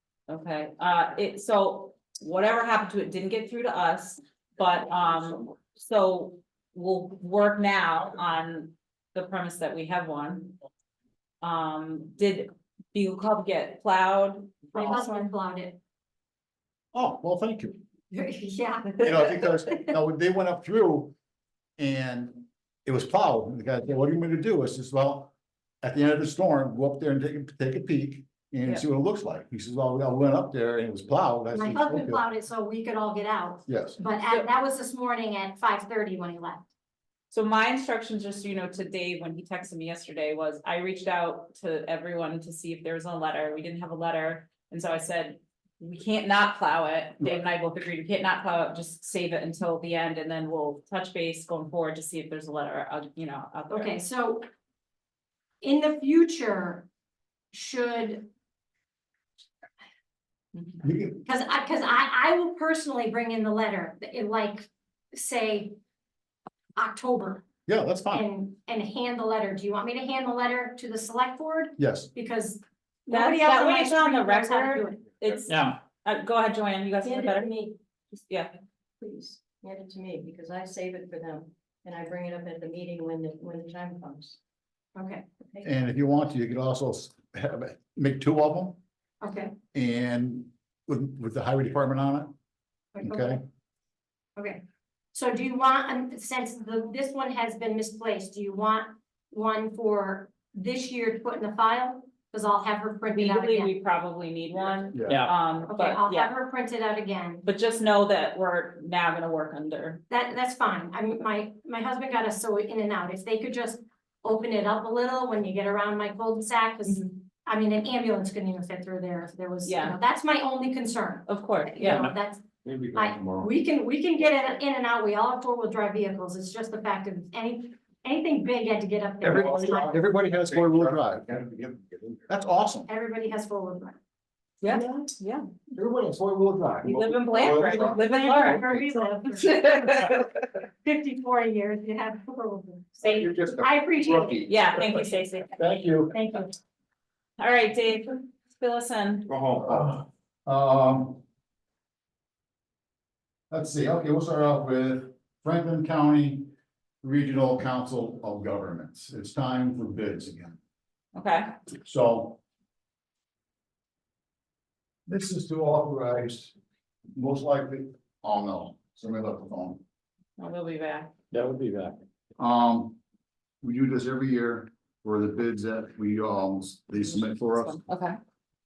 Okay, uh, it, so whatever happened to it didn't get through to us, but, um, so we'll work now on the premise that we have one. Um, did Beagle Club get plowed? My husband plowed it. Oh, well, thank you. Yeah, You know, because, no, they went up through and it was plowed. And the guy said, what do you want me to do? I says, well, at the end of the storm, go up there and take, a- take a peek and see what it looks like. He says, well, I went up there and it was plowed. I my says, husband "Okay." plowed it so we could all get out, Yes, but at- that was this morning at five thirty when he left. So my instructions, just so you know, to Dave, when he texted me yesterday, was I reached out to everyone to see if there was a letter, we didn't have a letter, and so I said. We can't not plow it, Dave and I both agreed, we can't not plow it, just save it until the end, and then we'll touch base going forward to see if there's a letter, uh, you know, out there. Okay, so. In the future, should Mhm. we can, Cause I, cause I, I will personally bring in the letter, in like, say. October yeah, that's fine. and, and hand the letter. Do you want me to hand the letter to the select board? Yes, Because. That- nobody that else in way my it's on the street knows how to do record. It's, Yeah. uh, go ahead, Joanne, you guys have Hand the it to better, me, yeah, please, hand it to me, because I save it for them, and I bring it up at the meeting when the, when the time comes. it. Okay, and if you want to, you could also s- have, it- make two of them okay, and with, with the highway department on it, okay? okay. So do you want, um, since the, this one has been misplaced, do you want one for this year to put in the file? Cause I'll have her print it out legally, again. we probably need one, Yeah. um, Okay, but I'll yeah, have her print it out again. but just know that we're now gonna work under. That, that's fine. I mean, my, my husband got us so in and out. If they could just open it up a little when you get around my cul-de-sac, because, I mean, an ambulance couldn't even fit through there if there was, you Yeah. know, that's my only concern. Of course, You yeah. know, That's, Maybe I- we can, we can get in, in and out. We all have four-wheel drive vehicles. It's just the fact of any, anything big had to get up there. Everybody, everybody has four-wheel drive. That's awesome. Everybody has four-wheel drive. Yeah, yeah. Everybody has four-wheel drive. We live in Blanford, we live in Florida. Wherever you live, for Fifty-four years, you have four-wheel drive. You're just a I appreciate it. rookie. Yeah, thank you, Stacy. Thank you. Thank you. All right, Dave, fill us in. Go home. Um. Let's see, okay, we'll start off with Franklin County Regional Council of Governments. It's time for bids again, Okay, so. This is to authorize, most likely, oh no, somebody left the phone. well, we'll be back. That would be that. Um, we do this every year for the bids that we, um, they submit for us. Okay,